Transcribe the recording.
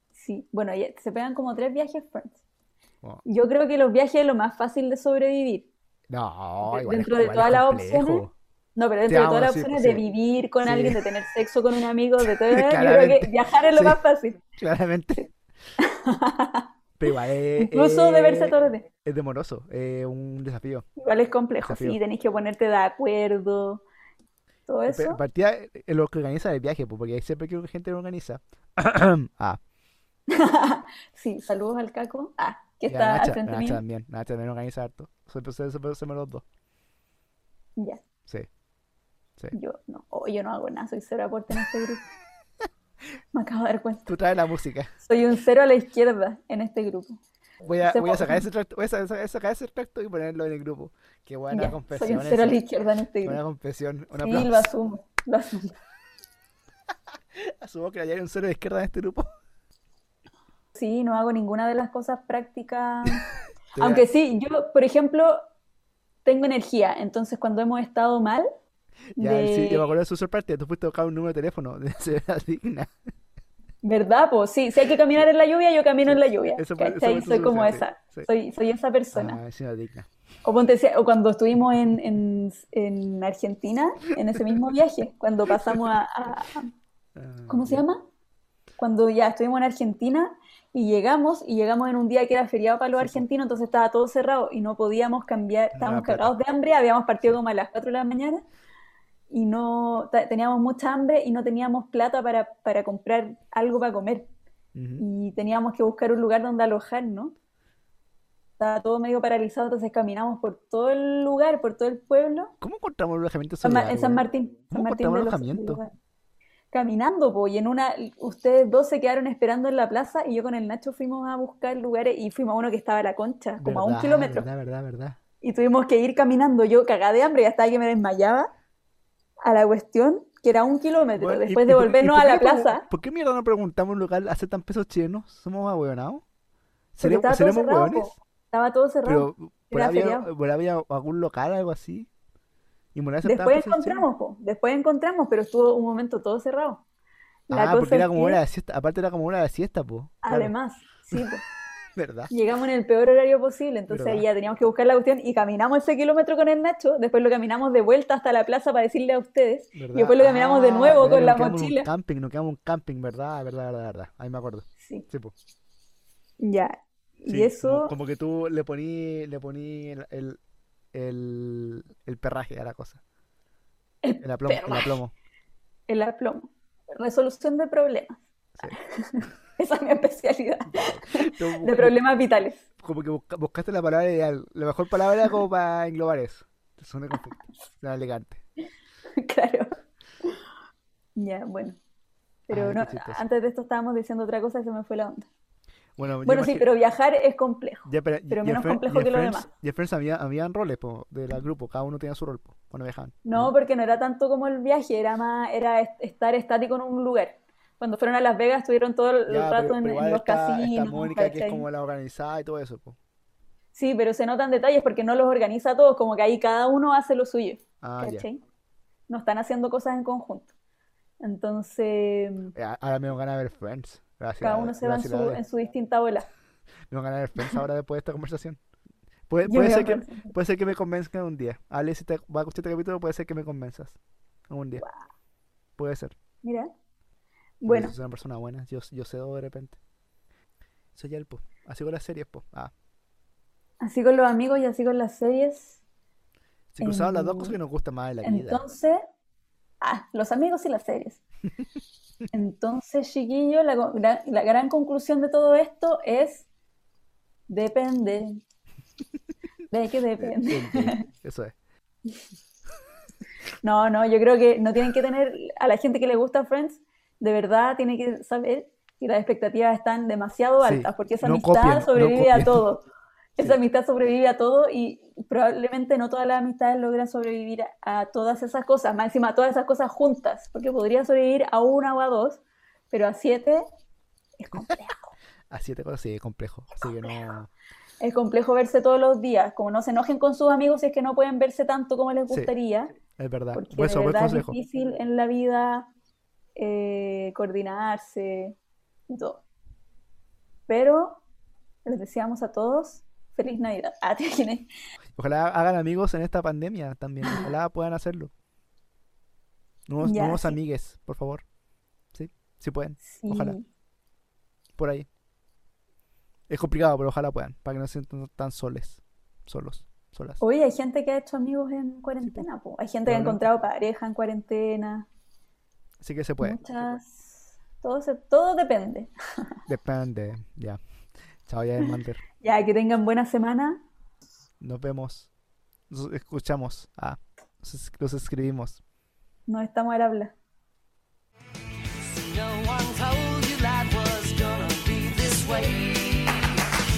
Sí, bueno, ya se pegan como tres viajes Friends. Wow. Yo creo que los viajes es lo más fácil de sobrevivir. No, igual de- es- dentro de igual es todas las complejo. opciones, No, pero dentro de amo, todas las sí, pues, opciones sí. de vivir con Sí. alguien, de tener sexo con un amigo, de todo, yo creo que Claramente. viajar es lo Sí. más fácil. Claramente. Pero igual es, Incluso de verse es- todos los días. es demoroso, es un desafío. Igual es complejo, Desafío. sí, tenés que ponerte de acuerdo, todo Pe- eso. Partida eh, lo que organiza el viaje, pues, porque hay siempre que gente lo organiza. ah, Sí, saludos al Caco, ah, que y a está al Nacha, frente Nacha mío. también, Nacha también organiza harto. Siempre se, se, se me los dos. Ya, Sí. yo no, oh, yo no hago nada, soy cero aporte en este grupo. Me acabo de dar cuenta. Tú traes la música. Soy un cero a la izquierda en este grupo. Voy a, Se voy a mo- sacar ese tracto, voy a sa- sa- sacar ese tracto y ponerlo en el grupo. Qué buena Ya, soy confesión un cero a la esa. izquierda en este Qué buena grupo. confesión. Un Sí, aplauso. lo asumo, lo asumo. Asumo que hay un cero de izquierda en este grupo. Sí, no hago ninguna de las cosas prácticas. Te voy a- Aunque sí, yo, por ejemplo, tengo energía, entonces cuando hemos estado mal, Ya, de- sí, yo me acuerdo de su sorpresa, tú fuiste a buscar un número de teléfono de Severidad Digna. ¿verdad? Pues sí, si hay que caminar en la lluvia, yo camino en la lluvia, Eso fue- eso ¿cachai? fue tu Soy como solución, sí, esa, sí. soy, soy esa persona. Ah, Severidad Digna. O, ponte si- o cuando estuvimos en, en- en Argentina, en ese mismo viaje, cuando pasamos a- a- a, Ah, ¿Cómo se ya. llama? Cuando ya estuvimos en Argentina y llegamos, y llegamos en un día que era feriado para los Sí, po. argentinos, entonces estaba todo cerrado y no podíamos cambiar, No estábamos había plata. cagados de hambre, habíamos partido como a las 4 de la mañana y no ta- teníamos mucha hambre y no teníamos plata para, para comprar algo para comer Ujú. y teníamos que buscar un lugar donde alojarnos. Estaba todo medio paralizado, entonces caminamos por todo el lugar, por todo el pueblo. ¿Cómo encontramos el alojamiento de San Ma- Soledad, en San güey? Martín, San ¿Cómo Martín encontramos de los- alojamiento? de los- Caminando, po, y en una, ustedes dos se quedaron esperando en la plaza y yo con el Nacho fuimos a buscar lugares y fuimos a uno que estaba a la concha, como a un Verdad, kilómetro, Verdad, verdad, verdad. y tuvimos que ir caminando, yo cagada de hambre y hasta que me desmayaba a la cuestión, que era un kilómetro, Bueno, y- después y de por- y volvernos por a qué la no pregun- plaza, ¿Por qué mierda no preguntamos un local aceptan pesos chilenos? ¿Somos ahueonados? Porque ¿Seremos, estaba todo seremos cerrado, hueones? po. Estaba todo cerrado. Pero por Era ahí había, feriado. por ahí había algún local, algo así. Y Morada se estaba Después presenciando. encontramos, po. Después encontramos, pero estuvo un momento todo cerrado. Ah, La cosa porque era es como que, hora de siesta. Aparte era como hora de siesta, po. Claro, además, sí, po, ¿verdad? llegamos en el peor horario posible, entonces ahí ¿Verdad? ya teníamos que buscar la cuestión y caminamos ese kilómetro con el Nacho, después lo caminamos de vuelta hasta la plaza para decirle a ustedes, y ¿Verdad? después lo caminamos de Ah, nuevo ¿verdad? con Nos la quedamos en un mochila. camping, nos quedamos en un camping, ¿verdad? ¿Verdad, verdad, verdad? Ahí me acuerdo. Sí, Sí, po. ya. Y Sí, como, eso, como que tú le poní, le poní el, el, el, el perraje a la cosa. El El aplomo, el perraje. aplomo. el aplomo. Resolución de problemas. Sí. Esa es mi especialidad, Tú bu- de bu- problemas vitales. como que busca- buscaste la palabra ideal. La mejor palabra era como para englobar eso. Te suena perfecto. Suena elegante. Claro. Ya, bueno. Pero Ay, no, qué chistoso. antes de esto estábamos diciendo otra cosa y se me fue la onda. Bueno, Pues yo Bueno, sí, imagino- pero viajar es complejo. Ya, pero, pero y- y menos en Friends- complejo y en que lo Friends- demás. y en Friends había, habían roles po, de la grupo, cada uno tenía su rol po, cuando viajaban. No, porque no era tanto como el viaje, era más, era est- estar estático en un lugar. Cuando fueron a Las Vegas estuvieron todo el el Ya, rato pero, en, pero en igual los está, está casinos, Mónica, que es ¿cachai? como la organizada y todo eso. po. Sí, pero se notan detalles porque no los organiza a todos, como que ahí cada uno hace lo suyo, Ah, ya. ¿cachai? No están haciendo cosas en conjunto. Entonces, Eh, a- Ahora me van ganas de ver Friends. Gracias, cada uno se va en gracias, su, Lore. en su distinta bola. Me van ganas de ver Friends ahora después de esta conversación. Puede, Eh, puede Yo me ser voy a que, puede ser que me convenzcan un día. Ale, si te va a escuchar este capítulo, puede ser que me convenzas un día. Puede ser. Mira. Porque Bueno, soy una persona buena, yo, yo cedo de repente. Soy el po. Así con las series, po. Ah. así con los amigos y así con las series. Si cruzamos las dos cosas Em, que nos gustan más de la vida. Entonces, ah, los amigos y las series. Entonces, chiquillo, la, co- gra- la gran conclusión de todo esto es, depende. ¿De qué depende? Entiendo. Eso es. No, no, yo creo que no tienen que tener, a la gente que le gusta Friends, de verdad tiene que saber que las expectativas están demasiado Sí, altas, porque esa no amistad copien, no sobrevive a copien. todo. Esa Sí. amistad sobrevive a todo y probablemente no todas las amistades logran sobrevivir a, a todas esas cosas, más encima a todas esas cosas juntas, porque podría sobrevivir a una o a dos, pero a siete es complejo. A siete cosas sí es complejo. Así que no. Es complejo verse todos los días, como no se enojen con sus amigos si es que no pueden verse tanto como les Sí. gustaría. Es verdad. porque Por eso, de buen verdad es consejo. difícil en la vida eh, coordinarse y todo. Pero les deseamos a todos feliz Navidad. Ah, te imaginé. Ojalá hagan amigos en esta pandemia también. Ojalá puedan hacerlo. Nuevos, Ya, nuevos sí. amigues, por favor. Sí, sí pueden. Sí, Ojalá. Por ahí. Es complicado, pero ojalá puedan. Para que no se sientan tan soles. Solos. Solas. Oye, hay gente que ha hecho amigos en cuarentena, pues. po. Hay gente que ha Probablemente. encontrado pareja en cuarentena, Así que se puede. muchas, pues. todo se- todo depende. Depende. Ya. Chao, ya, Mander. Ya, que tengan buena semana. Nos vemos. Nos escuchamos. Ah, nos es- nos escribimos. Nos estamos al habla. No one told